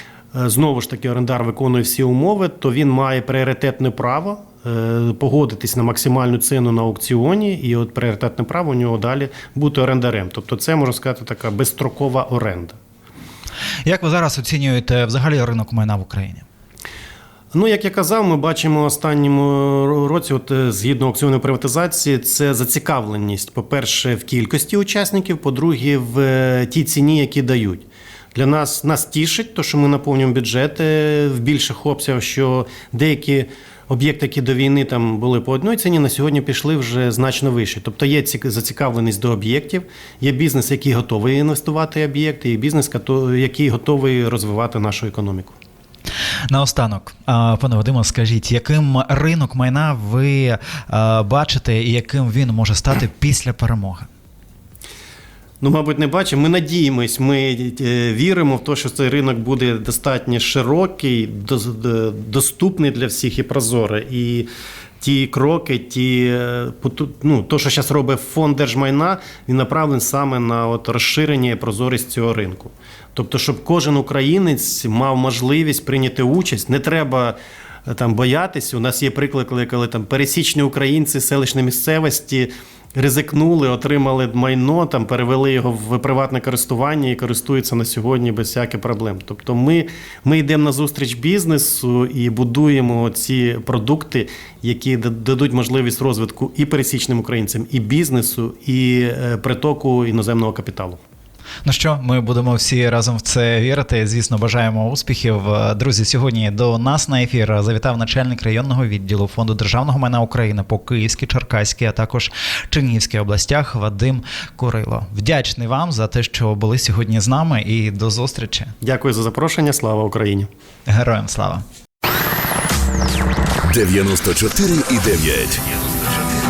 знову ж таки орендар виконує всі умови, то він має пріоритетне право е, погодитись на максимальну ціну на аукціоні, і от пріоритетне право у нього далі бути орендарем. Тобто, це можна сказати така безстрокова оренда. Як ви зараз оцінюєте взагалі ринок майна в Україні? Ну, як я казав, ми бачимо в останньому році, от е, згідно аукціонної приватизації, це зацікавленість, по-перше, в кількості учасників, по-друге, в е, тій ціні, які дають. Для нас нас тішить, то що ми наповнюємо бюджети в більших обсягах, що деякі об'єкти, які до війни там були по одній ціні, на сьогодні пішли вже значно вище. Тобто є ці- зацікавленість до об'єктів, є бізнес, який готовий інвестувати в об'єкти, і бізнес, який готовий розвивати нашу економіку. Наостанок, пане Вадиме, скажіть, яким ринок майна ви бачите і яким він може стати після перемоги? Ну, мабуть, не бачимо. Ми надіємось, ми е, віримо в те, що цей ринок буде достатньо широкий, доступний для всіх і прозорий. І ті кроки, ті е, ну, то, що зараз робить фонд держмайна, він направлений саме на от розширення і прозорість цього ринку. Тобто, щоб кожен українець мав можливість прийняти участь, не треба. е, Там боятися. У нас є приклад, коли, там пересічні українці селищної місцевості ризикнули, отримали майно, там перевели його в приватне користування і користуються на сьогодні без всяких проблем. Тобто, ми, ми йдемо на зустріч бізнесу і будуємо ці продукти, які да- дадуть можливість розвитку і пересічним українцям, і бізнесу, і е, притоку іноземного капіталу. Ну що, ми будемо всі разом в це вірити. Звісно, бажаємо успіхів. Друзі, сьогодні до нас на ефір завітав начальник районного відділу фонду державного майна України по Київській, Черкаській, а також Чернігівській областях Вадим Курило. Вдячний вам за те, що були сьогодні з нами, і до зустрічі. Дякую за запрошення. Слава Україні! Героям слава! 94,9.